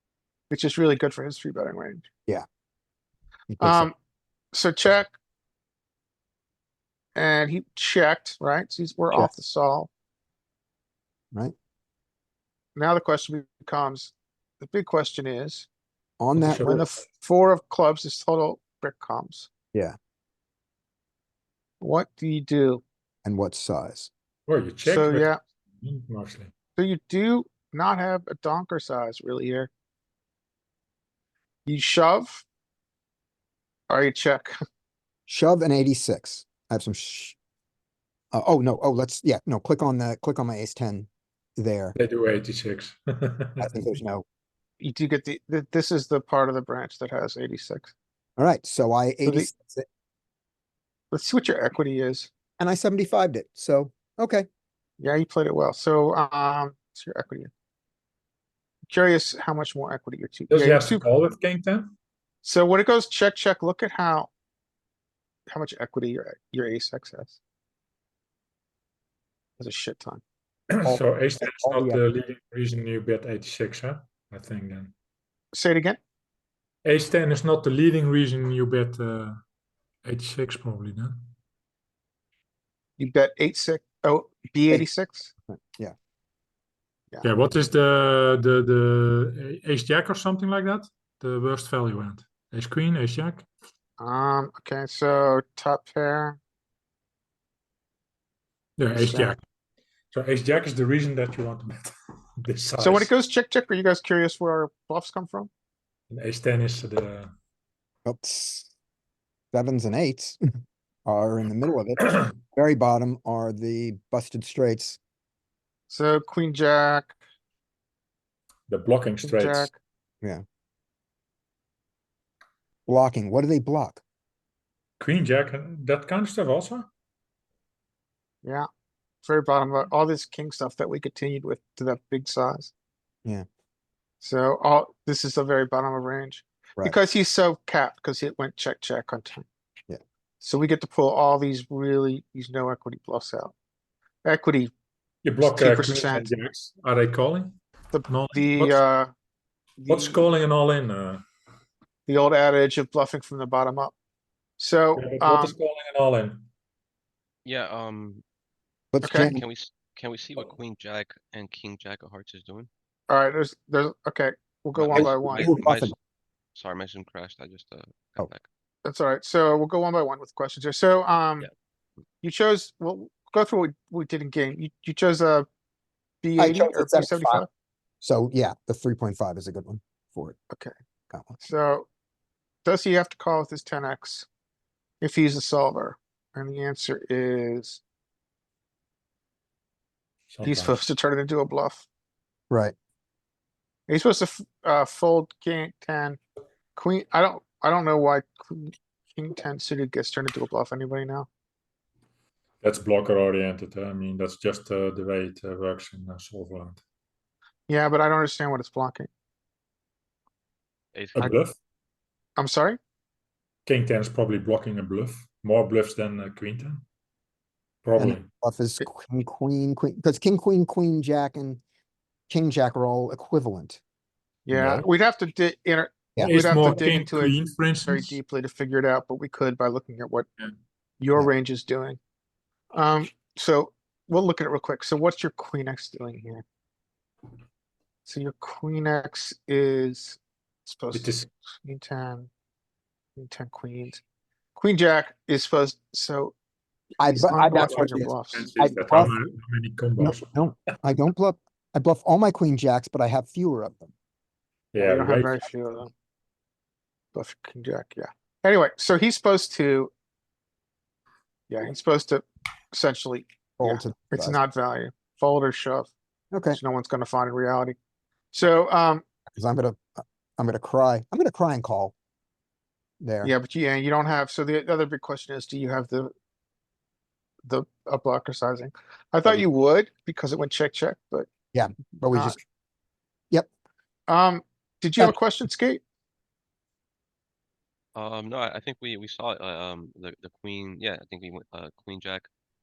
Which is really good for his three betting range. He picks up- Um, so check. And he checked, right? So he's, we're Check. off the solve. Right. Now the question becomes, the big question is, On that, when the river- f- four of clubs is total brick comes. Yeah. What do you do? and what size? Well, you check. So, but- yeah, Mostly. so you do not have a donker size really here. You shove. Or you check. Shove an eighty-six. I have some sh- uh, oh, no, oh, let's, yeah, no, click on the, click on my ace ten there. They do eighty-six. I think there's no, You do get the, th- this is the part of the branch that has eighty-six. all right, so I the- eighty-six it, Let's see what your equity is. and I seventy-fived it, so, okay. Yeah, you played it well. So, um, what's your equity? Curious how much more equity you're two. Does yeah, he you're have two- to call with king ten? So when it goes check, check, look at how. How much equity your, your ace X has. That's a shit ton. All- So ace ten is all not the- the leading reason you bet eighty-six, huh? I think then. Say it again. Ace ten is not the leading reason you bet, uh, eighty-six probably then. You bet eight six, oh, B eighty-six? Yeah, what is the, the, the a- ace jack or something like that? The worst value end? Ace queen, ace jack? Um, okay, so top pair. Yeah, Ace ace jack. jack. So ace jack is the reason that you want to bet this size. So when it goes check, check, are you guys curious where our bluffs come from? And Ace ten is the, Oops. Sevens and eights are in the middle of it. Very bottom are the busted straights. So queen, jack, the blocking king, straights. jack. Blocking, what do they block? Queen jack, and that kind of stuff also? Yeah, very bottom, but all this king stuff that we continued with to that big size. Yeah. So all, this is the very bottom of range. Right. Because he's so capped, because it went check, check on time. Yeah. So we get to pull all these really, these no equity bluffs out. Equity, You block uh, queens 2%. and jacks. Are they calling? The- No, the, what's, uh. what's the- calling and all in? Uh, The old adage of bluffing from the bottom up. So, yeah, but what um, is calling and all in? Yeah, um, Let's Okay. jam- can we, s- can we see what queen jack and king jack of hearts is doing? alright, there's, there's, okay, we'll go My- one my- by my- one. Ooh, my Buffett. s- Sorry, my Zoom crashed, I just, uh. got Oh. back. That's alright. So we'll go one by one with questions here. So, um, Yeah. you chose, well, go through what we did in game. You, you chose a B I eighty chose or the B seventy-five? So yeah, the three point five is a good one for it. Okay. Got one. So does he have to call with his ten X if he's a solver? And the answer is he's Sometimes. supposed to turn it into a bluff. Right. He's supposed to f- uh fold king ten, queen. I don't I don't know why queen- king ten suited gets turned into a bluff. Anybody know? That's blocker oriented. huh? I mean, that's just uh, the way it uh, works in uh, Solverland. Yeah, but I don't understand what it's blocking. Ace A king. bluff. I'm sorry. King ten is probably blocking a bluff. More bluffs than uh, queen ten. Probably. Bluff is It- queen, queen, queen, because king, queen, queen, jack and king, jack are all equivalent. Yeah, No. we'd have to di- inter- Yeah. we'd Ace have to more dig king into it queen, for very instance. deeply to figure it out, but we could by looking at what Yeah. your Yeah. range is doing. Um, so we'll look at it real quick. So what's your queen X doing here? So your queen X is supposed It to is Queen ten. Queen ten queens. Queen jack is supposed, so I, he's bu- I, not that's blocking what your it is. bluffs. expensive, I that how bluff- ma- how many No, combos? no, I don't bluff. I bluff all my queen jacks, but I have fewer of them. You Yeah, don't have right. very few of them. Bluff your king jack, yeah. Anyway, so he's supposed to. Yeah, he's supposed to essentially, Fold Yeah, to the it's size. not value, fold or shove, Okay, which no one's gonna find in reality. So, um, because I'm gonna, I'm gonna cry. I'm gonna cry and call. There. yeah, but yeah, you don't have, so the other big question is, do you have the? The, a blocker sizing? I thought you would because it went check, check, but But we Uh, just, Um, did you have a Yeah. question, Skate? Um, no, I I think we, we saw, it, uh, um, the, the queen, yeah, I think we went, uh, queen jack